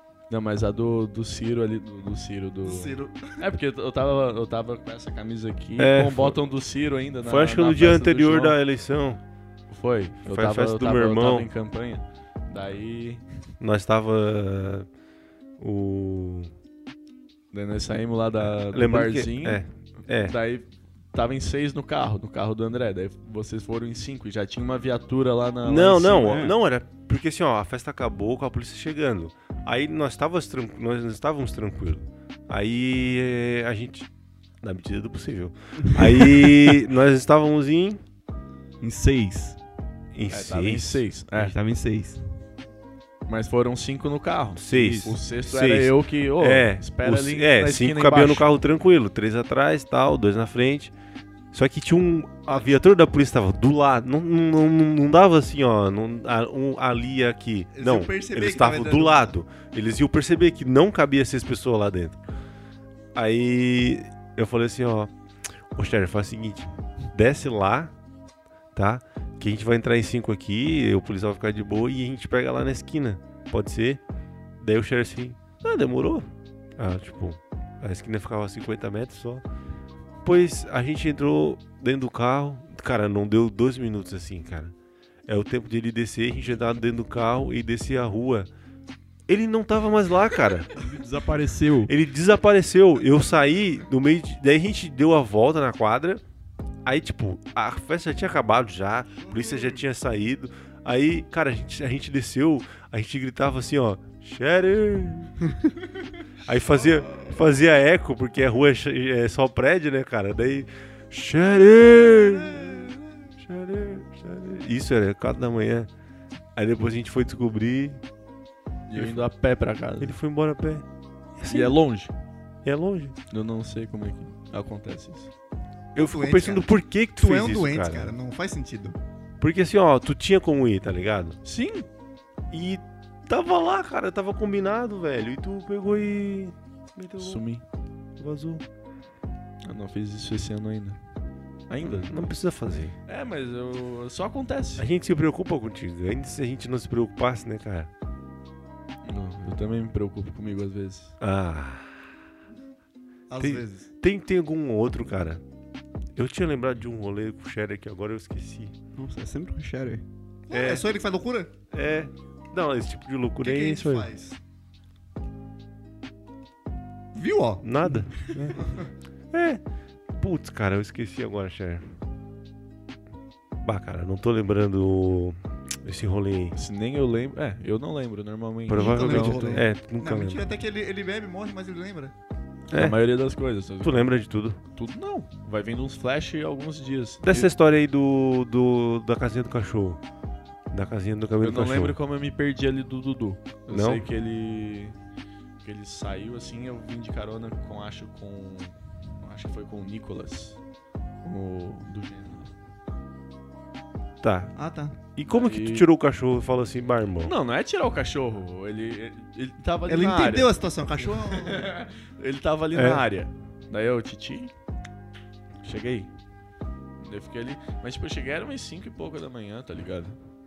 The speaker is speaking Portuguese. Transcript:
Não, mas a do, do Ciro ali, do, do Ciro, do... Ciro. É, porque eu tava, eu tava com essa camisa aqui, É, com o foi- botão do Ciro ainda. Na, Foi acho que na no dia festa do anterior João. da eleição. Foi, eu Foi a tava, festa eu do tava- meu eu tava irmão. em campanha. Daí, Nós tava. uh, O. daí nós saímos lá da, do Lembrando que- barzinho. É. É. Daí tava em seis no carro, no carro do André. Daí vocês foram em cinco e já tinha uma viatura lá na. lá Não, em cima. não, né? não era. Porque assim, ó, a festa acabou com a polícia chegando. Aí nós estávamos tranquilos. Nós nós estávamos tranquilos. Aí eh, a gente. Na medida do possível. Aí nós estávamos em. Em seis. Em É, tava em seis. seis. A É. gente tava em seis. Mas foram cinco no carro. Seis. O sexto Seis. era eu que, ô, é, espera os- ali é na cinco esquina cabiam no embaixo. carro tranquilo, três atrás, tal, dois na frente. Só que tinha um. A viatura da polícia tava do lado. Não, não, não, não dava assim, ó. Não, a- um ali e aqui. Eles não. iam perceber Eles que tava estavam do entrando. lado. Eles iam perceber que não cabia seis pessoas lá dentro. Aí eu falei assim, ó. Ô Sherry, faz o seguinte. Desce lá, tá? Que a gente vai entrar em cinco aqui, o policial vai ficar de boa e a gente pega lá na esquina. Pode ser? Daí o Sherry assim, ah, demorou. Ah, tipo, a esquina ficava a 50 metros só. Pois a gente entrou dentro do carro. Cara, não deu dois minutos assim, cara. É o tempo dele descer, a gente entrar dentro do carro e descer a rua. Ele não tava mais lá, cara. Desapareceu. Ele desapareceu. Eu saí no meio. De... Daí a gente deu a volta na quadra. Aí, tipo, a festa já tinha acabado já. A polícia já tinha saído. Aí, cara, a gente, a gente desceu. A gente gritava assim, ó. Sheriff! Aí fazia, fazia eco, porque a rua é che- é só prédio, né, cara? Daí. Sheriff! Sheriff! Sheriff! Isso era 4 da manhã. Aí depois a gente foi descobrir. E eu indo a pé pra casa. Ele foi embora a pé. E é longe. E é longe. Eu não sei como é que acontece isso. Eu fico Doente, pensando cara. por que que tu, Tu fez é um isso, doente, cara. cara. Não faz sentido. Porque assim, ó, tu tinha como ir, tá ligado? Sim, E tava lá, cara, tava combinado, velho. E tu pegou e. Meteu o louco, sumi. vazou. Eu não fiz isso esse ano ainda. Ainda? Não precisa fazer. É, mas eu... só acontece. A gente se preocupa contigo. Ainda se a gente não se preocupasse, né, cara? eu também me preocupo comigo às vezes. Ah. Às Tem- vezes. Tem, tem algum outro, cara? Eu tinha lembrado de um rolê com o Sherry que agora eu esqueci. Nossa, é sempre com o Sherry. É. Ué, é só ele que faz loucura? É. Não, esse tipo de O loucura que, que a é gente isso aí. faz? Viu, ó? Nada. é. Putz, cara, eu esqueci agora, Cher. Bah, cara, não tô lembrando esse rolê aí. Se nem eu lembro. É, eu não lembro normalmente. Provavelmente. lembro do rolê. é, tu nunca lembra. Não, mentira, até que ele, ele bebe, morre, mas ele lembra. Então, A maioria das coisas. Tu lembra de tudo. Tudo não. Vai vindo uns flash alguns dias. Dessa história aí do, do- da casinha do cachorro. Da casinha do cabelo Eu do não cachorro. lembro como eu me perdi ali do Dudu. Eu Não? sei que ele. que ele saiu assim, eu vim de carona com, acho, com. Acho que foi com o Nicolas. O. Do gênero. Tá. Ah, tá. E como que tu Aí- tirou o cachorro e falou assim, bah, irmão? Não, não é tirar o cachorro. Ele, ele, ele tava ali Ele na entendeu área. a situação, cachorro. Ele tava ali É. na área. Daí eu, Titi. Cheguei. Daí eu fiquei ali. Mas tipo, eu cheguei era umas 5 e pouca da manhã, tá ligado?